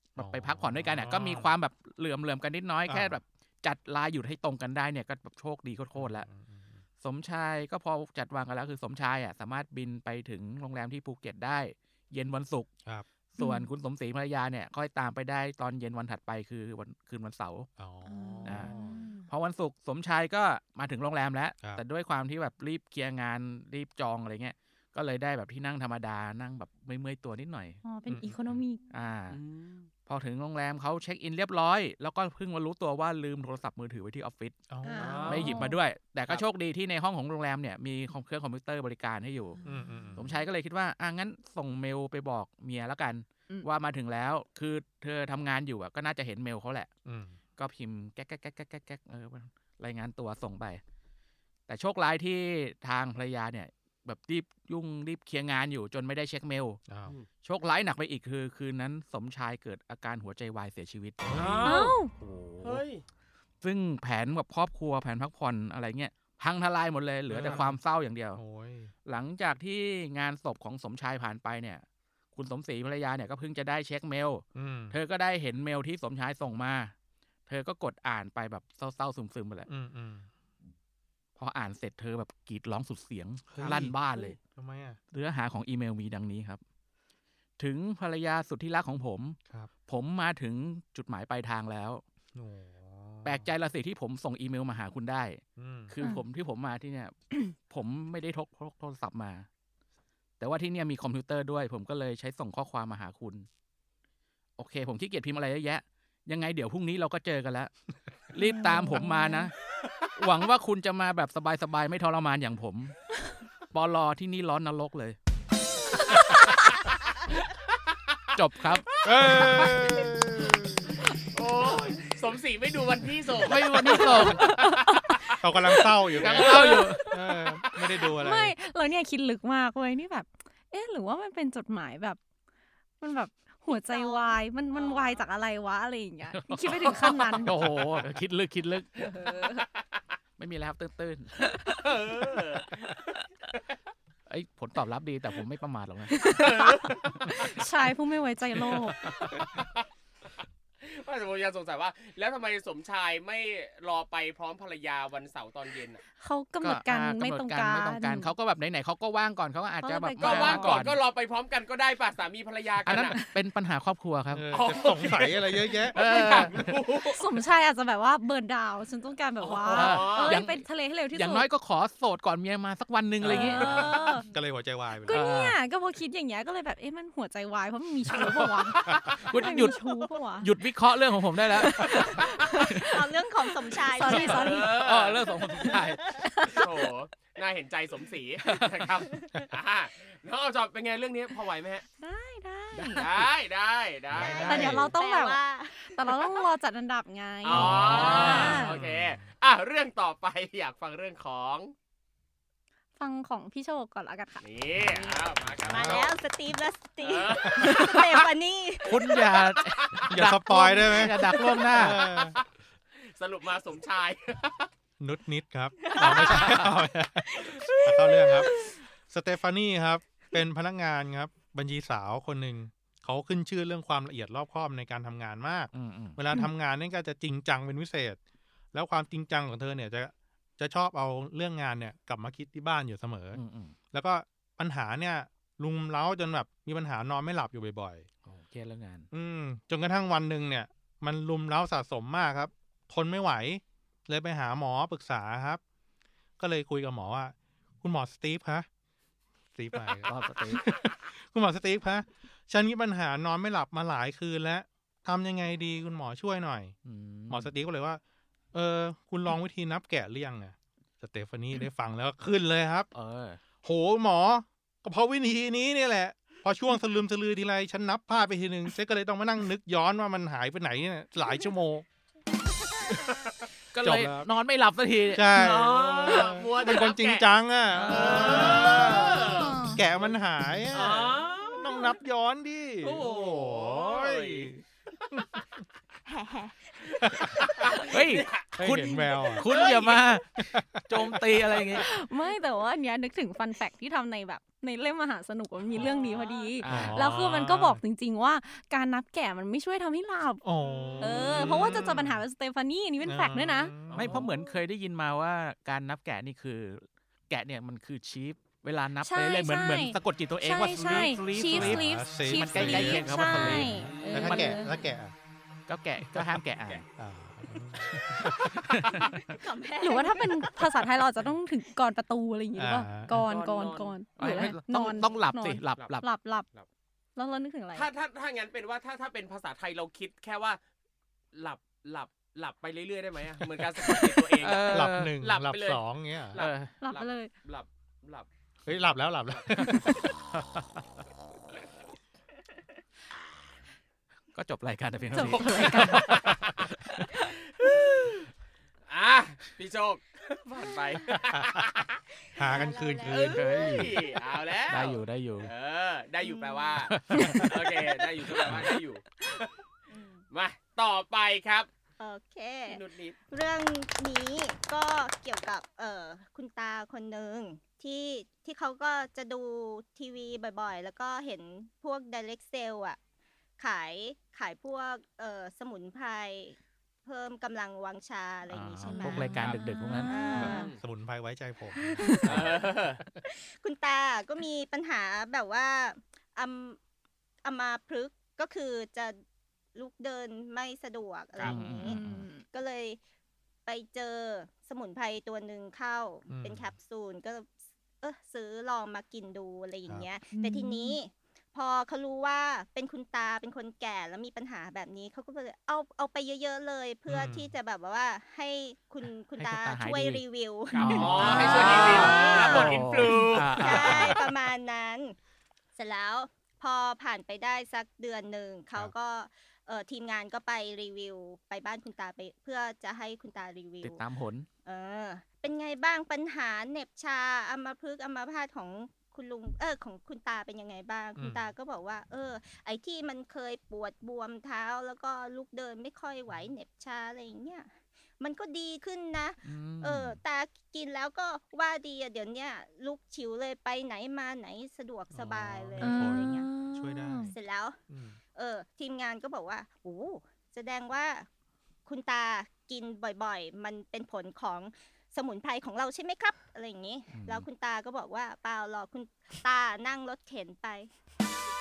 แบ อ๋ บ อ ไปพักผ่อนด้วยกันเนี่ยก็มีความแบบเหลื่อมเหลื่อมกันนิดน้อย อ่า แค่แบบจัดลาอยู่ให้ตรงกันได้เนี่ยก็แบบโชคดีโคตรๆแล้ว อืม สมชายก็พอจัดวางกันแล้วคือสมชายอ่ะสามารถบินไปถึงโรงแรมที่ภูเก็ตได้ เย็นวันศุกร์ ครับ ส่วน อืม คุณสมศรีภรรยาเนี่ยค่อยตามไปได้ตอนเย็นวันถัดไปคือวันคืนวันเสาร์ อ๋อ อ่า พอวันศุกร์สมชายก็มาถึงโรงแรมแล้ว ครับ แต่ด้วยความที่แบบรีบเคลียร์งานรีบจองอะไรเงี้ยก็เลยได้แบบที่นั่งธรรมดานั่งแบบเมื่อยๆตัวนิดหน่อย อ๋อ เป็น อืม อีโคโนมี อ่า อืม พอถึงโรงแรมเขาเช็คอินเรียบร้อย แล้วก็เพิ่งมารู้ตัวว่าลืมโทรศัพท์มือถือไว้ที่ออฟฟิศ อ๋ออ ไม่หยิบมาด้วย แต่ก็โชคดีที่ในห้องของโรงแรมเนี่ยมีคอมเครื่องคอมพิวเตอร์บริการให้อยู่ อืมอืมอืม สมชายก็เลยคิดว่าอ่ะงั้นส่งเมลไปบอกเมียแล้วกัน อืม ว่ามาถึงแล้วคือเธอทำงานอยู่อะก็น่าจะเห็นเมลเขาแหละ อืม ก็พิมพ์แก๊กแก๊กแก๊กแก๊กแก๊กแก๊กเออรายงานตัวส่งไป แต่โชคร้ายที่ทางภรรยาเนี่ย แบบรีบยุ่งรีบเคลียร์งานอยู่จนไม่ได้เช็คเมล อ้าว โชคร้ายหนักไปอีกคือ คืนนั้นสมชายเกิดอาการหัวใจวายเสียชีวิต อ้า เอ้าว โอ้ เฮ้ย ซึ่งแผนแบบครอบครัวแผนพักผ่อนอะไรเงี้ยพังทลายหมดเลยเหลือแต่ความเศร้าอย่างเดียว โอ้ย หลังจากที่งานศพของสมชายผ่านไปเนี่ย คุณสมศรีภรรยาเนี่ยก็เพิ่งจะได้เช็คเมล อืม เธอก็ได้เห็นเมลที่สมชายส่งมา เธอก็กดอ่านไปแบบเศร้าๆซึมๆไปแหละ อืมอืม พออ่านเสร็จเธอแบบกรีดร้องสุดเสียงลั่นบ้านเลย ทำไมอ่ะ เนื้อหาของอีเมลมีดังนี้ครับ ถึงภรรยาสุดที่รักของผม ครับ ผมมาถึงจุดหมายปลายทางแล้ว โอ้ แปลกใจละสิที่ผมส่งอีเมลมาหาคุณได้ อืม คือผมที่ผมมาที่เนี่ย ผมไม่ได้ทกพกโทรศัพท์มา แต่ว่าที่เนี่ยมีคอมพิวเตอร์ด้วย ผมก็เลยใช้ส่งข้อความมาหาคุณ โอเค ผมขี้เกียจพิมพ์อะไรเยอะแยะ ยังไงเดี๋ยวพรุ่งนี้เราก็เจอกันแล้ว รีบตามผมมานะ หวังว่าคุณจะมาแบบสบายๆ ไม่ทรมานอย่างผมปอลอที่นี่ร้อนนรกเลย จบครับ เอ้ย โอ้ยสมศรีไม่ดูวันที่ส่ง ไม่มีวันที่ส่ง เรากำลังเศร้าอยู่ไ กำลังเล่าอยู่ เออไม่ได้ดูอะไร ไม่ เราเนี่ยคิดลึกมากเว้ยนี่แบบ เอ๊ะ หรือว่ามันเป็นจดหมายแบบ มันแบบหัวใจวาย มันมันวายจากอะไรวะอะไรอย่างเงี้ย คิดไปถึงขั้นนั้น โอ้โห คิดลึกคิดลึก ไม่มีแล้วครับตื้นๆ เออ ไอ้ยผลตอบรับดีแต่ผมไม่ประมาทหรอกนะ ชายผู้ไม่ไว้ใจโลก ว่าแต่ผมยังสงสัยว่า แล้วทำไมสมชายไม่รอไปพร้อมภรรยาวันเสาร์ตอนเย็นน่ะ เขากำหนดการ อ่ ไม่ตรงกัน ไม่ตรงกันเขาก็แบบไหนๆเขาก็ว่างก่อนเขาก็อาจจะแบบ เขา ก็ ไป ว่างก่อนก็รอไปพร้อมกันก็ได้ป่ะสามีภรรยา อั กัน น นั้น น่ะ เป็นปัญหาครอบครัวครับ เออ อ๋อ จะสงสัยอะไรเยอะแยะ เออ สมชายอาจจะแบบว่าเบิร์นดาวน์ฉันต้องการแบบว่า อ๋อ เอ้ อย ย่าง ไปทะเลให้เร็วที่สุด อย่างน้อยก็ขอโสดก่อนเมียมาสักวันหนึ่งอะไรอย่างเงี้ย เออ ก็เลยหัวใจวายไปเล ก็ ย เนี่ยก็พอคิดอย่างเงี้ยก็เลยแบบเอ๊ะมันหัวใจวายเพราะมันมีชู้ปะวะ คุณ มัน หยุด มีชู้ปะวะ หยุดวิเคราะห์เรื่องของผมได้แล้ว เอาเรื่องของสมชาย Sorry, sorry เออเรื่องของผมได้ โอ้โหน่าเห็นใจสมศรีนะครับอ่าน้องออมจอบเป็นไงเรื่องนี้พอไหวไหมฮะ ได้ได้ ได้ได้ได้ แต่เดี๋ยวเราต้องแบบ ปลว่า แต่เราต้องรอจัดอันดับไง อ๋อโอเคอ่ะเรื่องต่อไปอยากฟังเรื่องของ ฟังของพี่โชคก่อนละกันค่ะ นี่อ่ะมากัน มาแล้วสตีฟและส เอ ตีฟ อ สเตฟานี่ คุณอย่า อย่าสปอยได้ไหม อย่าดักล่วงหน้า เออ สรุปมาสมชาย นุดนิดครับเอาไม่ใช่เอาไม่ใช่ เข้าเรื่องครับ สเตฟานี่ครับ เป็นพนักงานครับ บัญชีสาวคนหนึ่ง เขาขึ้นชื่อเรื่องความละเอียดรอบคอบในการทำงานมาก อืมอืม เวลาทำงานเนี่ยก็จะจริงจังเป็นพิเศษ แล้วความจริงจังของเธอเนี่ยจะจะชอบเอาเรื่องงานเนี่ยกลับมาคิดที่บ้านอยู่เสมอ อืมอืม แล้วก็ปัญหาเนี่ยลุมเล้าจนแบบมีปัญหานอนไม่หลับอยู่บ่อยๆ โอเคเรื่องงาน อืมจนกระทั่งวันหนึ่งเนี่ย มันลุมเร้าสะสมมากครับ ทนไม่ไหว เลยไปหาหมอปรึกษาครับ ก็เลยคุยกับหมอว่า คุณหมอสตีฟคะสตีฟไป รอบสเต็ก คุณหมอสตีฟคะฉันมีปัญหานอนไม่หลับมาหลายคืนแล้วทำยังไงดีคุณหมอช่วยหน่อย หมอสตีฟก็เลยว่า เออ คุณลองวิธีนับแกะหรือยังอะสเตฟานี่ได้ฟังแล้วก็ขึ้นเลยครับ เออ โหหมอ ก็เพราะวิธีนี้เนี่ยแหละ พอช่วงสลืมสลือทีไรฉันนับพลาดไปทีหนึ่งฉันก็เลยต้องมานั่งนึกย้อนว่ามันหายไปไหนเนี่ยหลายชั่วโมง ก็จเลยบแล้ว นอนไม่หลับสักที ใช่ อ๋อมัวแต่ เป็นคนจริง นับแกะ จังอ่ะ เอ อ แกะมันหายอะ อ๋อ ต้องนับย้อนดิ โอ้โห ย แฮ่ เฮ้ย ให้ คุณ เห็นแมวอะ คุณอย่ามา โจมตีอะไรอย่างงี้ ไม่แต่ว่าอันเนี้ยนึกถึงฟันแฟกที่ทำในแบบในเล่มมหาสนุกอะมันมีเรื่องนี้พอดี อ่า แล้วคือมันก็บอกจริง ๆ ว่าการนับแก่มันไม่ช่วยทำให้หลับ อ๋อ เออ เพราะว่าจะเจอปัญหาแบบสเตฟานี่อันนี้เป็นแฟกต์ด้วยนะ ไม่เพราะเหมือนเคยได้ยินมาว่าการนับแกะนี่คือ แกะเนี่ยมันคือชีฟเวลานับ ใช่ ไปเรื่อยๆเหมือน ใช่ เหมือนสะกดจิตตัวเอง ใช่ ว่า ใช่ sleep ชีฟ sleep สลีฟ sleep ชีฟ มัน ส ใกล้ ลี ใกล้เคีย ฟ งครับว่า ใช่ sleep แล้วถ้า มัน แกะถ้าแกะอะ ก็แกะก็ห้ามแกะอ่าน อ่า หรือว่าถ้าเป็นภาษาไทยเราอาจจะต้องถึงก่อนประตูอะไรอย่างงี้หรือเปล่าก่อนก่อนก่อนหรืออะไร ไม่ต้องต้องหลับสิหลับหลับ หลับหลับแล้วเรานึกถึงอะไร ถ้าถ้าถ้างั้นเป็นว่าถ้าถ้าเป็นภาษาไทยเราคิดแค่ว่า หลับหลับหลับไปเรื่อยๆได้ไหมอะเหมือนการสะกดจิตตัวเองอะ หลับหนึ่ง หลับ หลับ ไปเลย สองเงี้ย เออ หลับไปเลย หลับหลับ เฮ้ยหลับแล้วหลับแล้ว ก็จบรายการแต่เพียง จบเท่านี้ รายการ อ่ะ พี่โชค ผ่านไป หากันคืนคื เอ้ เอ้ น ย ยเอาแล้ว ได้อยู่ได้อยู่ เออ ได้อยู่แปลว่า โอเค ได้อยู่ก็แปลว่าได้อยู่ มา ต่อไปครับ โอเค พี่นุชนิด เรื่องนี้ก็เกี่ยวกับเอ่อคุณตาคนหนึ่งที่ที่เขาก็จะดูทีวีบ่อยๆ แล้วก็เห็นพวก direct sale อ่ะ ขายขายพวกเอ่อสมุนไพรเพิ่มกำลังวังชาอะไรอย่างนี้ใช่ไหม พวกรายการดึกๆพวกนั้น อ่า สมุนไพรไว้ใจผม เออ คุณตาก็มีปัญหาแบบว่าอัมอัมาพฤกษ์ก็คือจะลุกเดินไม่สะดวกอะไรอย่างนี้ อืม ก็เลยไปเจอสมุนไพรตัวหนึ่งเข้า อืม เป็นแคปซูลก็เออซื้อลองมากินดูอะไรอย่างเงี้คยรับ แต่ อืม ทีนี้ พอเขารู้ว่าเป็นคุณตาเป็นคนแก่แล้วมีปัญหาแบบนี้เขาก็เลยเอาเอาไปเยอะ ๆ เลย เพื่ออ ม ที่จะแบบว่าให้คุณคุณตา ให้คุณตาหาย ช่วย ดี รีวิว อ๋อ อ๋อให้ช่วยรีวิวรับบทอินฟลู อ่า ใช อ่า ่ ประมาณนั้น เสร็จแล้วพอผ่านไปได้สักเดือนหนึ่งเขาก็เอ่อทีมงานก็ไปรีวิว ไปบ้านคุณตาไป เพื่อจะให้คุณตารีวิว ติดตามผล เออ เป็นไงบ้างปัญหาเหน็บชาอัมพฤกษ์อัมพาตของคุณลุงเออของคุณตาเป็นยังไงบ้าง อืม คุณตาก็บอกว่า เออ ไอที่มันเคยปวดบวมเท้า แล้วก็ลุกเดินไม่ค่อยไหวเหน็บชาอะไรอย่างเงี้ยมันก็ดีขึ้นนะ เออตากินแล้วก็ว่าดีอะเดี๋ยวเนี้ยลุกชิวเลยไปไหนมาไหนสะดวกสบายเลย อ๋อ อะไรเงี้ย ช่วยได้ เสร็จแล้ว อืม เออ ทีมงานก็บอกว่าโอ้แสดงว่าคุณตากินบ่อยๆ มันเป็นผลของสมุนไพรของเราใช่ไหมครับ อะไรอย่างนี้ อืม แล้วคุณตาก็บอกว่าเปล่าหรอกคุณตานั่งรถเข็นไป